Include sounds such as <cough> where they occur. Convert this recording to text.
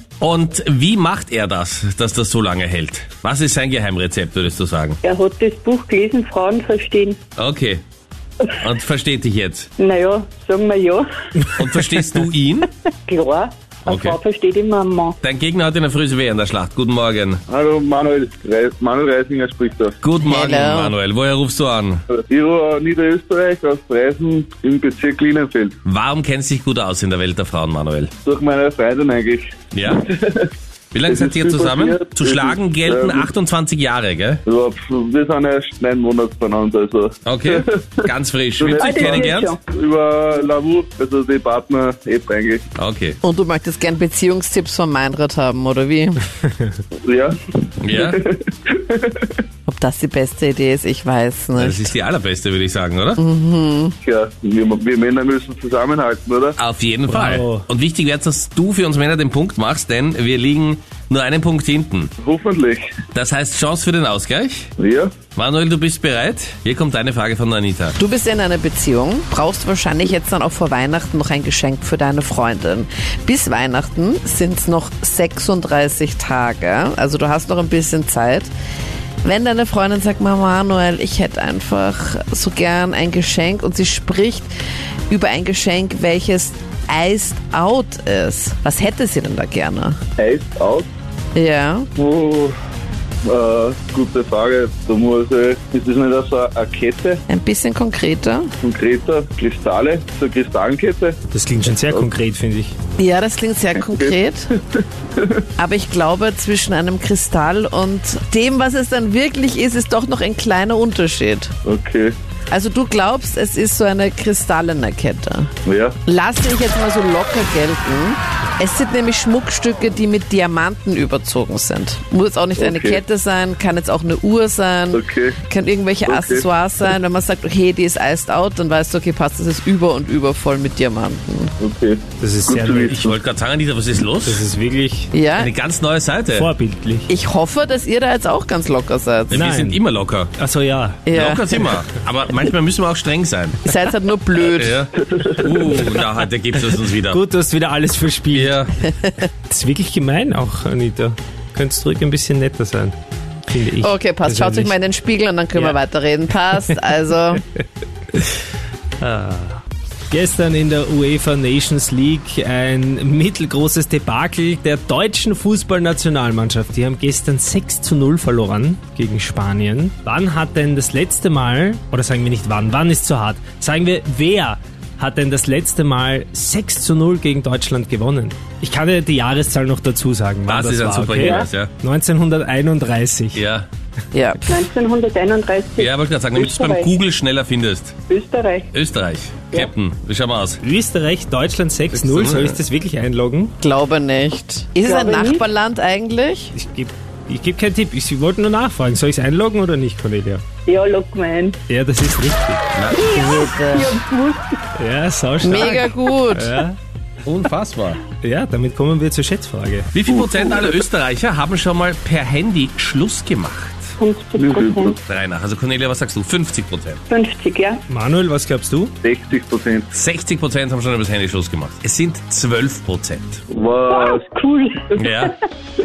Und wie macht er das, dass das so lange hält? Was ist sein Geheimrezept, würdest du sagen? Er hat das Buch gelesen, Frauen verstehen. Okay. Und versteht dich jetzt. Naja, sagen wir ja. Und verstehst du ihn? Klar, eine Okay. Frau versteht immer einen Mann. Dein Gegner hat in der Früh schwer in der Schlacht. Guten Morgen. Hallo Manuel, Reis, Manuel Reisinger spricht da. Guten Morgen, Hello. Manuel. Woher rufst du an? Ich rufe aus Niederösterreich aus Preisen im Bezirk Lienenfeld. Warum kennst du dich gut aus in der Welt der Frauen, Manuel? Durch meine Freundin eigentlich. <laughs> Ja. Wie lange Das seid ist ihr viel zusammen? passiert. Zu Das schlagen ist, gelten ähm, 28 Jahre, gell? Ja, pf, Also, wir sind erst neun Monate beieinander, also. <laughs> Okay, ganz frisch. Du Willst du dich nicht. kennengelernt? Ja. Über Lavu, also die Partner-App eigentlich. Okay, Und du möchtest gern Beziehungstipps von Meinrad haben, oder <laughs> wie? Ja, ja, Ob das die beste Idee ist, ich weiß das nicht. ist die allerbeste, würde ich sagen, oder? Mhm. ja wir, wir Männer müssen zusammenhalten, oder? Auf jeden Fall. Bravo. Und wichtig wäre, dass du für uns Männer den Punkt machst, denn wir liegen nur einen Punkt hinten. Hoffentlich. Das heißt Chance für den Ausgleich. Ja, Manuel, du bist bereit? Hier kommt eine Frage von Anita. Du bist in einer Beziehung, brauchst wahrscheinlich jetzt dann auch vor Weihnachten noch ein Geschenk für deine Freundin. Bis Weihnachten sind es noch 36 Tage, also du hast noch ein bisschen Zeit. Wenn deine Freundin sagt, Mama Manuel, ich hätte einfach so gern ein Geschenk und sie spricht über ein Geschenk, welches iced out ist. Was hätte sie denn da gerne? heißt aus. Ja, Oh, äh, gute Frage. Da muss ich, ist das nicht auch so eine Kette, ein bisschen konkreter. konkreter, Kristalle, so eine Kristallenkette? Das klingt schon sehr konkret, finde ich. Ja, das klingt <laughs> sehr konkret. Aber ich glaube, zwischen einem Kristall und dem, was es dann wirklich ist, ist doch noch ein kleiner Unterschied. Okay, Also du glaubst, es ist so eine kristallene Kette. ja. Lass dich jetzt mal so locker gelten. Es sind nämlich Schmuckstücke, die mit Diamanten überzogen sind. Muss jetzt auch nicht eine Okay. Kette sein, kann jetzt auch eine Uhr sein, Okay. kann irgendwelche Okay. Accessoires sein. Wenn man sagt, okay, die ist iced out, dann weißt du, okay, passt, das ist über und über voll mit Diamanten. Okay. Das ist Gut sehr zu neu. wissen. Ich wollte gerade sagen, Anita, was ist Das los? ist wirklich Ja, Eine ganz neue Seite. vorbildlich. Ich hoffe, dass ihr da jetzt auch ganz locker seid. Wir Nein. sind immer locker. Also ja. Ja. Locker sind wir. Aber manchmal müssen wir auch streng sein. Ihr seid halt nur blöd. Ja. Uh, da hat, da gibt es uns wieder. Gut, du hast wieder alles verspielt. Ja. Das ist wirklich gemein auch, Anita. Könntest zurück ein bisschen netter sein, finde ich. Okay, passt. Schaut euch mal in den Spiegel und dann können Ja. wir weiterreden. Passt. Also, <laughs> Gestern in der UEFA Nations League ein mittelgroßes Debakel der deutschen Fußballnationalmannschaft. Die haben gestern 6 zu 0 verloren gegen Spanien. Wann hat denn das letzte Mal, oder sagen wir nicht wann, wann ist zu hart, sagen wir wer hat denn das letzte Mal 6 zu 0 gegen Deutschland gewonnen? Ich kann dir die Jahreszahl noch dazu sagen. wann Das ist ein war, super okay? Hinweis, ja. 1931. Ja. ja. 1931, Ja, wollte gerade sagen, damit du es beim Österreich. Google schneller findest. Österreich. Österreich. Captain, wie schauen wir aus? Österreich, Deutschland 6-0. Soll ich das wirklich einloggen? Glaube nicht. Ist es ein Glaube nicht. Nachbarland eigentlich? Ich gebe ich geb keinen Tipp. Ich wollte nur nachfragen. Soll ich es einloggen oder nicht, Cornelia? Ja, lock mal ein. Ja, das ist richtig. Ja, sau stark. Mega gut. Ja, Unfassbar. ja, damit kommen wir zur Schätzfrage. Wie viel Prozent aller Österreicher haben schon mal per Handy Schluss gemacht? 50 Prozent. Drei nach. Also Cornelia, was sagst du? 50 Prozent. 50, ja. Manuel, was glaubst du? 60 Prozent. 60 Prozent haben schon übers Handy Schluss gemacht. Es sind 12 Prozent. Was? Cool. Ja.